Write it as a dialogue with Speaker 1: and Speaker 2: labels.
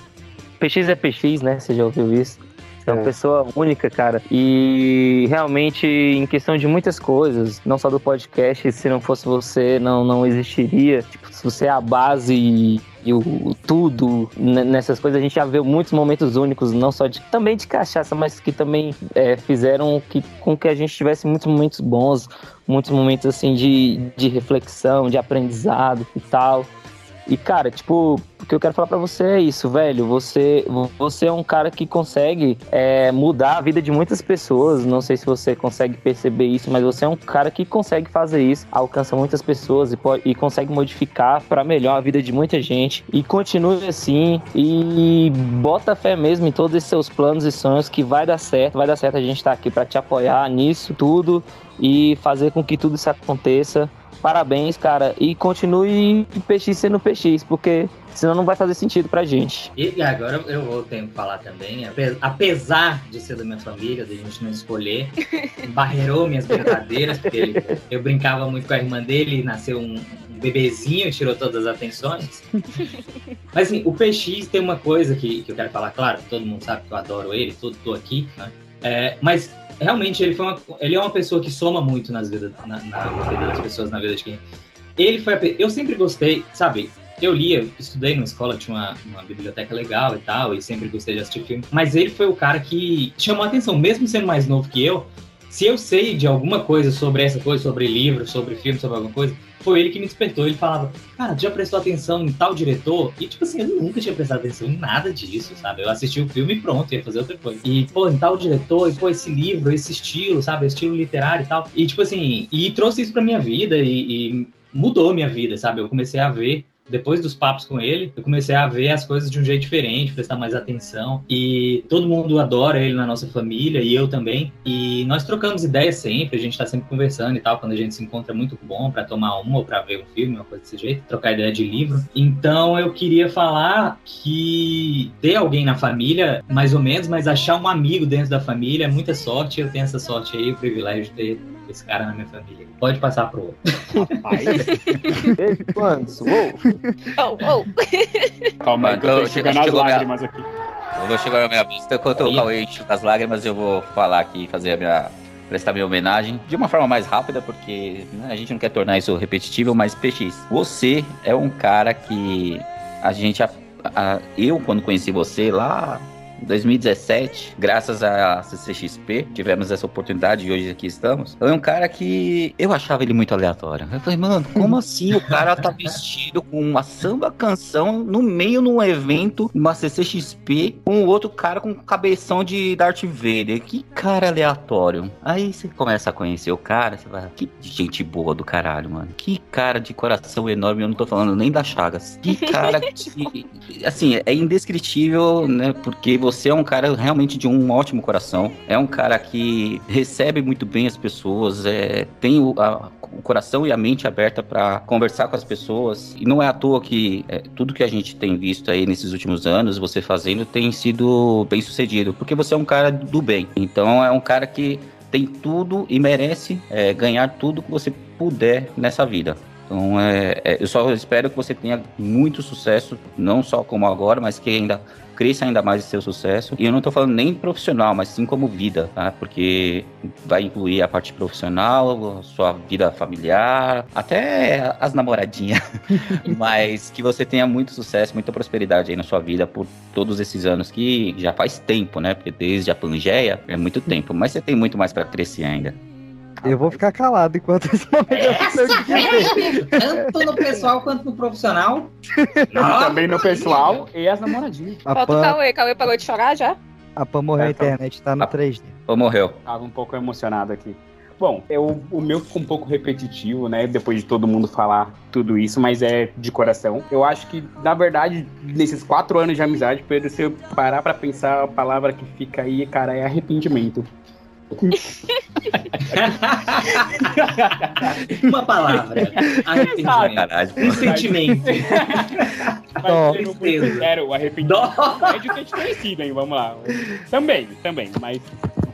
Speaker 1: PX é PX, né? Você já ouviu isso? Você é uma pessoa única, cara. E realmente, em questão de muitas coisas, não só do podcast, se não fosse você, não, não existiria. Tipo, se você é a base e, e o, tudo nessas coisas, a gente já viu muitos momentos únicos, não só de também de cachaça, mas que também é, fizeram que, com que a gente tivesse muitos momentos bons, muitos momentos assim de, de reflexão, de aprendizado e tal. E, cara, tipo, o que eu quero falar pra você é isso, velho. Você, você é um cara que consegue é, mudar a vida de muitas pessoas. Não sei se você consegue perceber isso, mas você é um cara que consegue fazer isso, alcança muitas pessoas e, pode, e consegue modificar pra melhor a vida de muita gente. E continue assim e bota fé mesmo em todos esses seus planos e sonhos que vai dar certo. Vai dar certo a gente tá aqui pra te apoiar nisso tudo e fazer com que tudo isso aconteça. Parabéns, cara. E continue PX sendo PX, porque senão não vai fazer sentido pra gente.
Speaker 2: E agora eu vou ter que falar também, ape- apesar de ser da minha família, de a gente não escolher, barreirou minhas brincadeiras, porque ele- eu brincava muito com a irmã dele, nasceu um, um bebezinho, tirou todas as atenções. Mas assim, o PX tem uma coisa que, que eu quero falar, claro, todo mundo sabe que eu adoro ele, todo tô aqui, né? É, mas realmente ele, foi uma, ele é uma pessoa que soma muito nas vidas, na, na vida das pessoas, na vida de quem. Ele foi a, eu sempre gostei, sabe? Eu lia, estudei numa escola, tinha uma, uma biblioteca legal e tal, e sempre gostei de assistir filme. Mas ele foi o cara que chamou a atenção, mesmo sendo mais novo que eu. Se eu sei de alguma coisa sobre essa coisa, sobre livro, sobre filme, sobre alguma coisa, foi ele que me despertou. Ele falava, cara, já prestou atenção em tal diretor? E, tipo assim, eu nunca tinha prestado atenção em nada disso, sabe? Eu assisti o filme e pronto, ia fazer outra coisa. E, pô, em tal diretor, e, pô, esse livro, esse estilo, sabe? Estilo literário e tal. E, tipo assim, e trouxe isso pra minha vida e, e mudou minha vida, sabe? Eu comecei a ver depois dos papos com ele, eu comecei a ver as coisas de um jeito diferente, prestar mais atenção. E todo mundo adora ele na nossa família, e eu também. E nós trocamos ideias sempre, a gente tá sempre conversando e tal. Quando a gente se encontra é muito bom para tomar uma ou pra ver um filme, uma coisa desse jeito, trocar ideia de livro. Então eu queria falar que ter alguém na família, mais ou menos, mas achar um amigo dentro da família é muita sorte. Eu tenho essa sorte aí, o privilégio de ter esse cara na minha família. Pode passar pro outro.
Speaker 1: Quantos? Uou.
Speaker 3: Oh, oh.
Speaker 4: Calma eu tô enxugando as lágrimas aqui.
Speaker 5: Eu vou chegar na minha vista. Enquanto o Cauê enxuga as lágrimas, eu vou falar aqui fazer a minha. prestar minha homenagem de uma forma mais rápida, porque né, a gente não quer tornar isso repetitivo, mas PX, você é um cara que a gente. a- a- eu, quando conheci você lá. Em 2017, graças a CCXP, tivemos essa oportunidade e hoje aqui estamos. É um cara que eu achava ele muito aleatório. Eu falei, mano, como assim o cara tá vestido com uma samba canção no meio de um evento, uma CCXP, com outro cara com cabeção de Darth Vader? Que cara aleatório. Aí você começa a conhecer o cara, você vai, que gente boa do caralho, mano. Que cara de coração enorme, eu não tô falando nem das chagas. Que cara que, assim, é indescritível, né? Porque você é um cara realmente de um ótimo coração. É um cara que recebe muito bem as pessoas, é, tem o, a- o coração e a mente aberta para conversar com as pessoas. E não é à toa que é, tudo que a gente tem visto aí nesses últimos anos, você fazendo, tem sido bem sucedido. Porque você é um cara do bem. Então é um cara que tem tudo e merece é, ganhar tudo que você puder nessa vida. Então, é, é, eu só espero que você tenha muito sucesso, não só como agora, mas que ainda cresça ainda mais esse seu sucesso. E eu não tô falando nem profissional, mas sim como vida, tá? Porque vai incluir a parte profissional, sua vida familiar, até as namoradinhas. mas que você tenha muito sucesso, muita prosperidade aí na sua vida por todos esses anos que já faz tempo, né? Porque desde a Pangeia é muito tempo, mas você tem muito mais para crescer ainda.
Speaker 6: Eu vou ficar calado enquanto momento
Speaker 2: Essa
Speaker 6: eu dizer.
Speaker 2: tanto no pessoal quanto no profissional.
Speaker 4: Também no pessoal e as namoradinhas.
Speaker 6: A
Speaker 3: Falta o
Speaker 6: Pan,
Speaker 3: Cauê. Cauê parou de chorar já?
Speaker 6: a Pan morreu, a
Speaker 4: É, tá.
Speaker 6: internet tá no 3D.
Speaker 5: Ou morreu?
Speaker 4: Tava um pouco emocionado aqui. Bom, eu, o meu ficou um pouco repetitivo, né? Depois de todo mundo falar tudo isso, mas é de coração. Eu acho que, na verdade, nesses quatro anos de amizade, Pedro, se eu parar pra pensar, a palavra que fica aí, cara, é arrependimento.
Speaker 2: Uma palavra. Arrependimento. Um sentimento.
Speaker 4: Mas sendo muito sincero, o arrependimento é de ter te conhecido, hein? Vamos lá. Também, também, mas